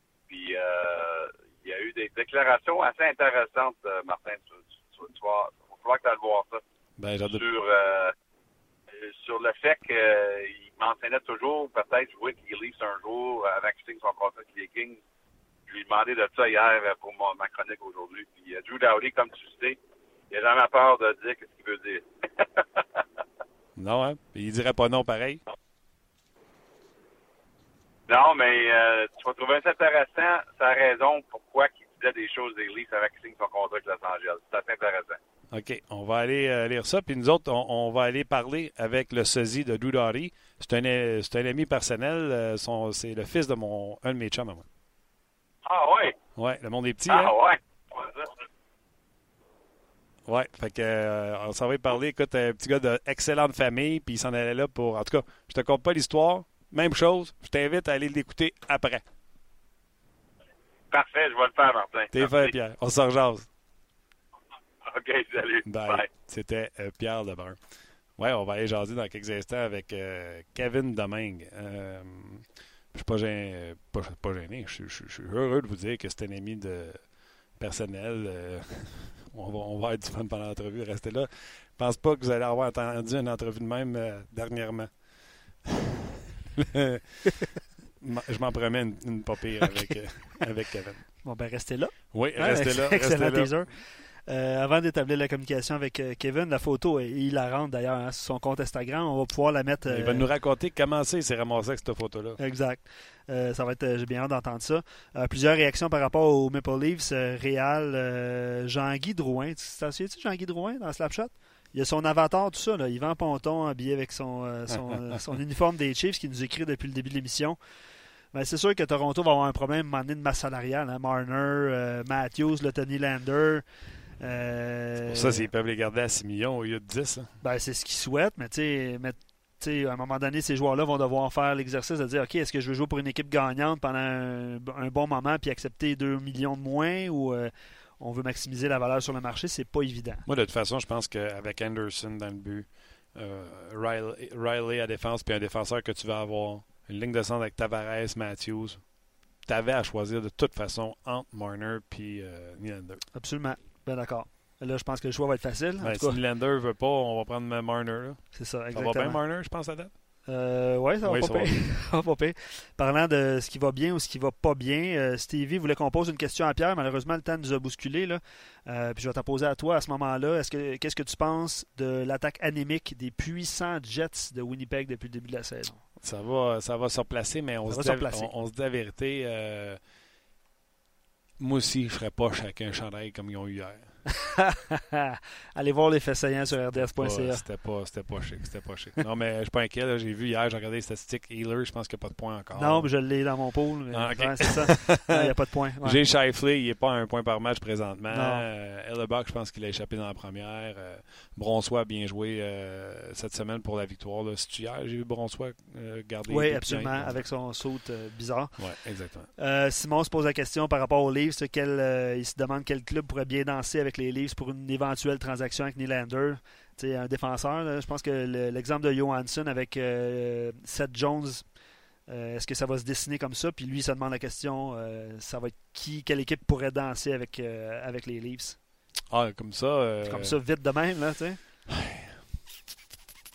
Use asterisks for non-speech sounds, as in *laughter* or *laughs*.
Puis, euh, il y a eu des déclarations assez intéressantes, euh, Martin. Tu, tu, tu, vas, il va falloir que tu ailles voir ça. Ben, sur, euh, sur le fait qu'il m'enseignait toujours peut-être jouer avec les Leafs un jour avec signe son contrat avec les Kings. Je lui ai demandé de ça hier pour ma chronique aujourd'hui. Puis euh, Drew Dowdy, comme tu sais, il n'a jamais peur de dire ce qu'il veut dire. *laughs* non, hein? Il dirait pas non pareil. Non, mais euh, tu vas trouver ça intéressant, sa raison pourquoi il disait des choses des Leafs avec signe son contrat avec Los Angeles. C'est assez intéressant. OK. On va aller euh, lire ça. Puis nous autres, on, va aller parler avec le sosie de Drew C'est un, un, ami personnel. Euh, c'est le fils de mon, un de mes chums à moi. Ah ouais? Ouais, le monde est petit. Ah hein? ouais? Ouais, fait que euh, on s'en va y parler. Écoute, un petit gars d'excellente famille, puis il s'en allait là pour. En tout cas, je te compte pas l'histoire. Même chose. Je t'invite à aller l'écouter après. Parfait, je vais le faire, Martin. T'es fait, Pierre. On s'en rejase. OK, salut. Bye. C'était euh, Pierre Lebrun. Ouais, on va aller jaser dans quelques instants avec euh, Kevin Domingue. Euh, je ne suis pas, pas, gêné. Je, suis heureux de vous dire que c'est un ami de personnel. *laughs* on, va, on va être du fun pendant l'entrevue. Restez là. Je pense pas que vous allez avoir entendu une entrevue de même dernièrement. *laughs* je m'en promets une, une pas pire avec, avec Kevin. Bon, ben restez là. Oui, restez là. Excellent restez là. Euh, avant d'établir la communication avec euh, Kevin, la photo est hilarante d'ailleurs hein, sur son compte Instagram. On va pouvoir la mettre. Il va euh, nous raconter comment c'est s'est ramassé avec cette photo-là. Exact. ça va être, j'ai bien hâte d'entendre ça. plusieurs réactions par rapport aux Maple Leafs. Réal, Jean-Guy Drouin. Tu t'en souviens-tu Jean-Guy Drouin dans Slapshot? Il y a son avatar, tout ça. Là. Yvan Ponton habillé avec son, *laughs* son, uniforme des Chiefs qui nous écrit depuis le début de l'émission. Ben, c'est sûr que Toronto va avoir un problème à un moment donné de masse salariale. Hein. Marner, Matthews, le Tony Lander. Euh, pour ça, s'ils peuvent les garder à 6 millions au lieu de 10. Hein. Ben, c'est ce qu'ils souhaitent, mais tu sais, à un moment donné, ces joueurs-là vont devoir faire l'exercice de dire OK, est-ce que je veux jouer pour une équipe gagnante pendant un, bon moment puis accepter 2 millions de moins ou euh, on veut maximiser la valeur sur le marché? C'est pas évident. Moi, de toute façon, je pense qu'avec Anderson dans le but, euh, Riley, à défense puis un défenseur que tu vas avoir, une ligne de centre avec Tavares, Matthews, tu avais à choisir de toute façon entre Marner puis Nylander. Absolument. Ben d'accord. Là, je pense que le choix va être facile. Ben, si Lander ne veut pas, on va prendre Marner. C'est ça, exactement. Ça va bien, Marner, je pense, à date? Euh, ouais, ça va pas ça va *laughs* pas Parlant de ce qui va bien ou ce qui va pas bien, euh, Stevie voulait qu'on pose une question à Pierre. Malheureusement, le temps nous a bousculé. Là. Euh, puis je vais t'en poser à toi à ce moment-là. Est-ce que qu'est-ce que tu penses de l'attaque anémique des puissants Jets de Winnipeg depuis le début de la saison? Ça va, ça va se replacer, mais on, se dit, on, se dit la vérité. Moi aussi, je ne ferais pas chacun chandail comme ils ont eu hier. *laughs* Allez voir les faits saillants sur rds.ca. C'était pas, c'était pas chic. C'était pas chic. non, mais je suis pas inquiet. J'ai vu hier, j'ai regardé les statistiques. Healer, je pense qu'il n'y a pas de point encore. Non, mais je l'ai dans mon pool. Ah, c'est ça. *laughs* Il n'y a pas de point. J'ai Shifley, il n'est pas à un point par match présentement. Euh, Ellebuck, je pense qu'il a échappé dans la première. Euh, Bronsois a bien joué euh, cette semaine pour la victoire. C'est hier, j'ai vu Bronsois euh, garder. Oui, absolument, avec son saut bizarre. Oui, exactement. Simon se pose la question par rapport aux livres. il se demande quel club pourrait bien danser avec les Leafs pour une éventuelle transaction avec Nylander. sais, un défenseur, je pense que l'exemple de Johansson avec euh, Seth Jones, euh, est-ce que ça va se dessiner comme ça? Puis lui, il se demande la question, euh, ça va être qui, quelle équipe pourrait danser avec, avec les Leafs? Ah, comme ça. Comme ça, vite de même, là, tu sais. *sighs*